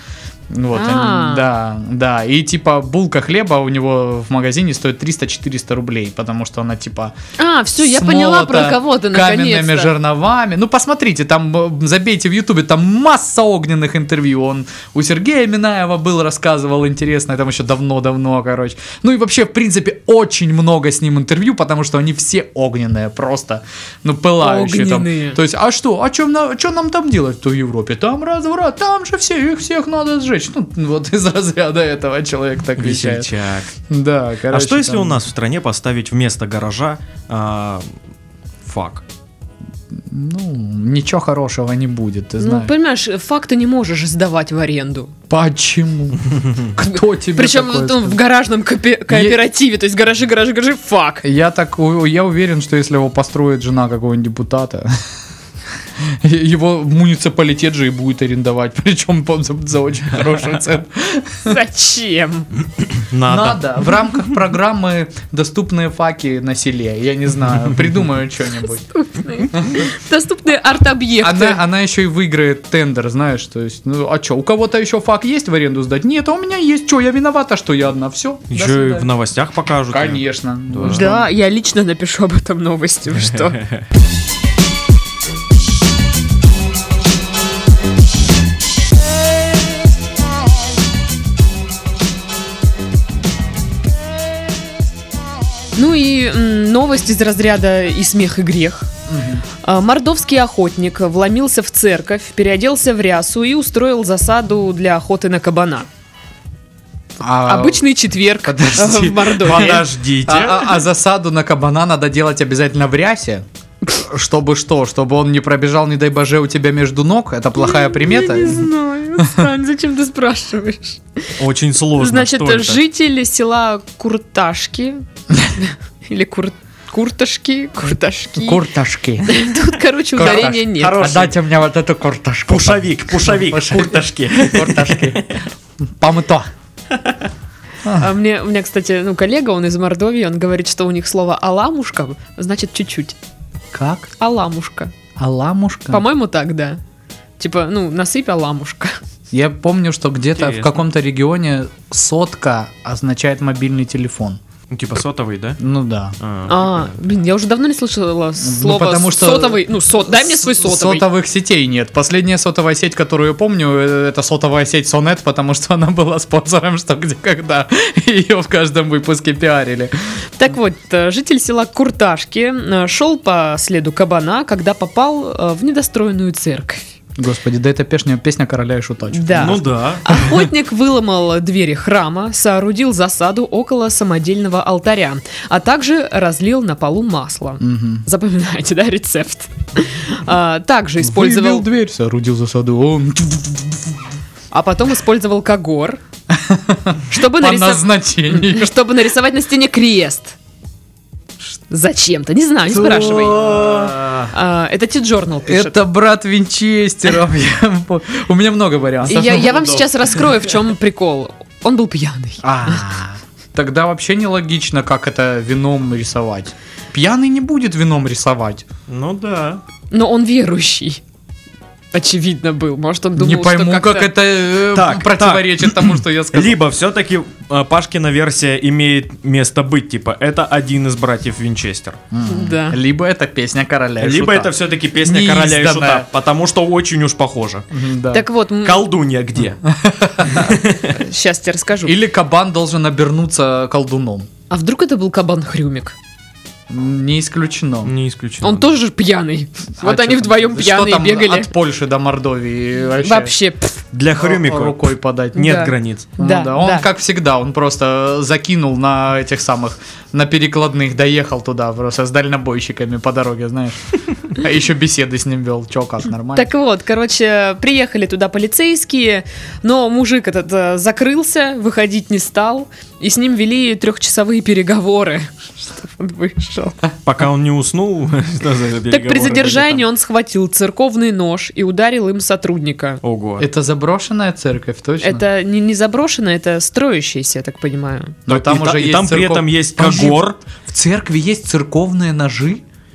Вот, они- А. да, да, и типа булка хлеба у него в магазине стоит 300-400 рублей, потому что она типа А, все, я смолота поняла про кого ты каменными наконец-то. жерновами. Ну, посмотрите, там э, забейте в Ютубе, там масса огненных интервью. Он у Сергея Минаева был, рассказывал интересно, там еще давно-давно, короче. Ну и вообще, в принципе, очень много с ним интервью, потому что они все огненные, просто, ну, пылающие там. Огненные. То есть, а что, а чем на, чё нам там делать-то в Европе? Там разврат, там же все, их всех надо сжечь. Ну, вот из разряда этого человек так вещает. Весельчак. Да, короче. а что если там- у нас в стране поставить вместо гаража а, фак? Ну, ничего хорошего не будет, ты Ну, знаешь. понимаешь, факты не можешь сдавать в аренду. Почему? Кто тебе Причем такое в том- в сказал? гаражном копе- кооперативе, то есть гаражи, гаражи, гаражи, фак. я так у- я уверен, что если его построит жена какого-нибудь депутата, его муниципалитет же и будет арендовать, причем по- за за очень хорошую цену. Зачем? Надо. Надо в рамках программы доступные факи на селе. Я не знаю, придумаю что-нибудь. Доступные- Доступные арт-объекты. Она, она еще и выиграет тендер, знаешь, то есть, ну а что, у кого-то еще фак есть в аренду сдать? Нет, а у меня есть, что, я виновата, что я одна, все. Еще и в новостях покажут. её. Конечно. Да. Да, я лично напишу об этом новости, вы что. Ну и м, новость из разряда «И смех, и грех». А, Мордовский охотник вломился в церковь, переоделся в рясу и устроил засаду для охоты на кабана. А- Обычный четверг подожди, в Мордовии. Подождите. А, а- а засаду на кабана надо делать обязательно в рясе? Чтобы что? Чтобы он не пробежал, не дай боже, у тебя между ног? Это плохая примета? Я не знаю, Сань, зачем ты спрашиваешь? Очень сложно. Значит, что это? жители села Курташки или Кур- Курташки, Курташки. Курташки. Тут, короче, ударения нет. А Хороший. Отдайте мне вот эту курташку. Пушовик, пушовик, курташки. Курташки. Помыто. А мне, у меня, кстати, ну, коллега, он из Мордовии, он говорит, что у них слово «аламушка» значит чуть-чуть. Как? А «Аламушка». Аламушка? По-моему, так, да. Типа, ну, насыпь аламушка. Я помню, что где-то в Интересно. каком-то регионе сотка означает мобильный телефон. Ну, типа сотовый, да? Ну да. А, блин, я уже давно не слышала слово потому что- сотовый. Ну, сот, дай мне С- свой сотовый. Сотовых сетей нет. Последняя сотовая сеть, которую я помню, э, это сотовая сеть Сонет, потому что она была спонсором что где когда. Ее в каждом выпуске пиарили. Так вот, э, житель села Курташки э, шел по следу кабана, когда попал э, в недостроенную церковь. Господи, да это песня, песня короля и шуточек. Да. Ну да. Охотник выломал двери храма, соорудил засаду около самодельного алтаря, а также разлил на полу масло. Мгм. Запоминаете, да, рецепт? А, Также Выбил использовал... дверь, соорудил засаду. Он А потом использовал когор, чтобы по нарисовать... назначению. Чтобы нарисовать на стене крест. Зачем-то, не знаю, не спрашивай. А, А, Это Ти-Джорнал пишет. Это брат Винчестеров. Я по- У меня много И вариантов. Ну, Я, я вам сейчас раскрою, в чем прикол. Он был пьяный. А, Тогда вообще нелогично, как это вином рисовать. Пьяный не будет вином рисовать. Ну да. Но он верующий. Очевидно был. Может, он думал, не пойму, что как это э, Так, противоречит тому, что я сказал. Либо все-таки Пашкина версия имеет место быть, типа это один из братьев Винчестер. Да. Либо это песня короля. и Либо шута. это все-таки песня Неизданная. короля и шута, потому что очень уж похоже. М, да. Так вот, Колдунья где? сейчас тебе расскажу. Или кабан должен обернуться колдуном. А вдруг это был кабан Хрюмик? М, Не исключено. Не исключено. Он тоже пьяный. вот А они чё там- вдвоем Что пьяные там бегали. от Польши до Мордовии вообще? Вообще, пф, Для Р- Хрюмика Рукой подать. А, нет Да. границ. Ну да, Он, да. как всегда, он просто закинул на этих самых, на перекладных, доехал туда просто с дальнобойщиками по дороге, знаешь. А еще беседы с ним вел. Че, как, нормально? Так вот, короче, приехали туда полицейские, но мужик этот э, закрылся, выходить не стал, и с ним вели трехчасовые переговоры, чтобы он вышел. Пока он не уснул. что за Так при переговоры задержании были он схватил церковный нож и ударил им сотрудника. там? Ого. Это заброшенная церковь, точно? Это не, не заброшено, это строящееся, я так понимаю. Но И та- и там при церков- этом есть Подожди, когор. В церкви есть церковные ножи?